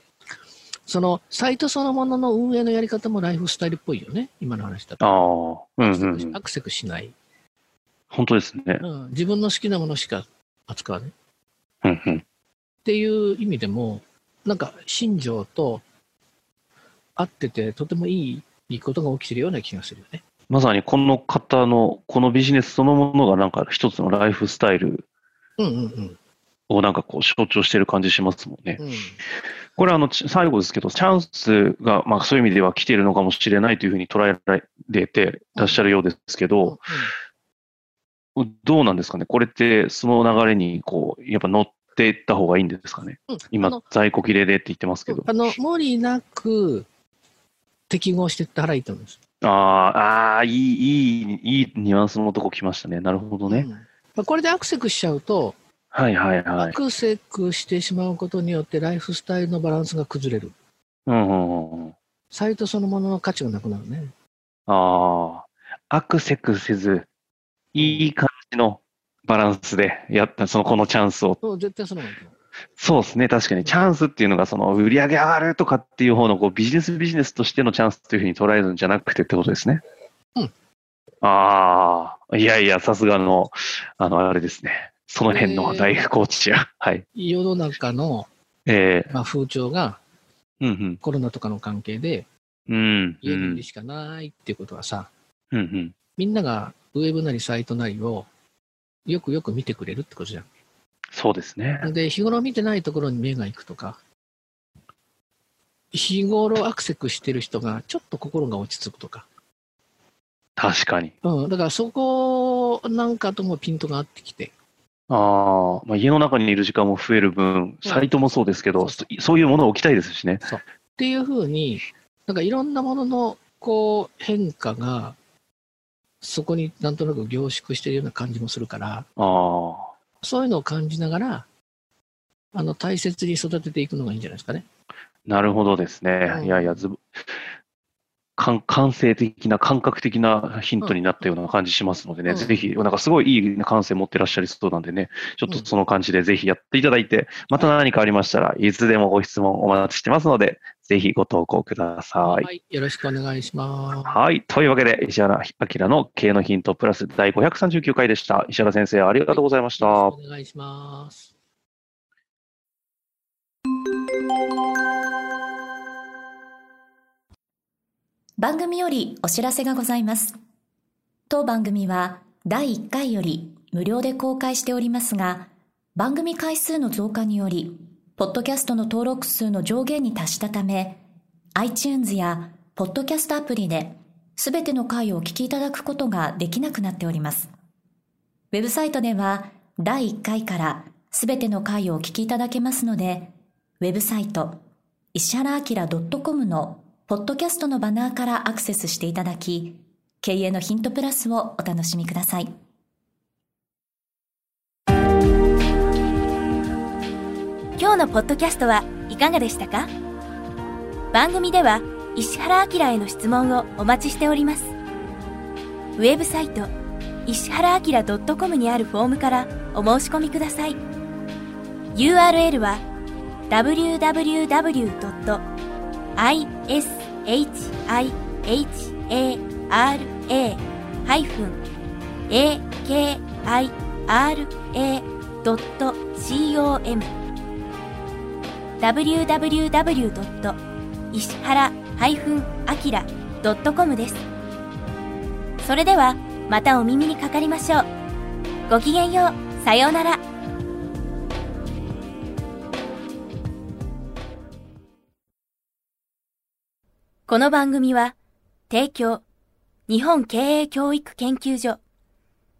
そのサイトそのものの運営のやり方もライフスタイルっぽいよね、今の話だと。ああ。うんうんうんア。クセスしない、本当ですね。うん自分の好きなものしか扱わないっうんうん。ていう意味でも、なんか、心情と合ってて、とてもいいことが起きてるような気がするよね。まさにこの方の、このビジネスそのものがなんか一つのライフスタイルうんうんをなんかこう象徴してる感じしますもんね。うん。うん、これはあの、ち最後ですけど、チャンスが、まあそういう意味では来ているのかもしれないというふうに捉えられてらっしゃるようですけど、どうなんですかねこれってその流れにこう、やっぱ乗っていった方がいいんですかねうんあ今の、在庫切れでって言ってますけど。あの無理なく適合していったらいいと思うんです。ああ、ああ、いい、いい、いいニュアンスのとこ来ましたね。なるほどね。うんまあ、これでアクセスしちゃうと、はいはいアはい。クセスしてしまうことによってライフスタイルのバランスが崩れる。うんうんうんうん。サイトそのものの価値がなくなるね。ああ、アクセクせず、いい感じのバランスでやった、そのこのチャンスを。そう絶対そのままいいと思うそうですね、確かにチャンスっていうのが、その売り上げ上がるとかっていう方のこうビジネスビジネスとしてのチャンスというふうに捉えるんじゃなくてってことですね。うん。ああ、いやいや、さすがの、あの、あれですね。その辺のえーライフコーチや。はい。世の中の、えまあ、風潮がー、うんコロナとかの関係でうん。うん。う家にいるんしかないっていうことはさ、うんうん。みんながウェブなりサイトなりをよくよく見てくれるってことじゃそうですね。ん。で、日頃見てないところに目が行くとか、日頃アクセスしてる人がちょっと心が落ち着くとか、確かに。うん、だからそこなんかともピントが合ってきて、ああ、まあ、家の中にいる時間も増える分、サイトもそうですけど、そそういうものを置きたいですしね。っていうふうに、なんかいろんなもののこう変化が、そこになんとなく凝縮してるような感じもするから、ああ。そういうのを感じながら、あの大切に育てていくのがいいんじゃないですかね。なるほどですね。うんいやいや、ずぶ感感性的な、感覚的なヒントになったような感じしますのでね、うんぜひ、なんかすごいいい感性持ってらっしゃりそうなんでね、ちょっとその感じでぜひやっていただいて、また何かありましたらいつでもご質問お待ちしてますので、ぜひご投稿ください。はい、よろしくお願いします。はい。というわけで、石原明の経営のヒントプラス第539回でした。石原先生、ありがとうございました。よろしくお願いします。番組よりお知らせがございます。当番組は第1回より無料で公開しておりますが、番組回数の増加により、ポッドキャストの登録数の上限に達したため、iTunes やポッドキャストアプリで、すべての回をお聞きいただくことができなくなっております。ウェブサイトでは、第1回からすべての回をお聞きいただけますので、ウェブサイト、石原明 .com のポッドキャストのバナーからアクセスしていただき、経営のヒントプラスをお楽しみください。今日のポッドキャストはいかがでしたか番組では石原明への質問をお待ちしておりますウェブサイト石原明 .com にあるフォームからお申し込みください URL は www.ishihara-akira.com www. 石原 -akira.com です。それでは、またお耳にかかりましょう。ごきげんよう。さようなら。この番組は、提供、日本経営教育研究所、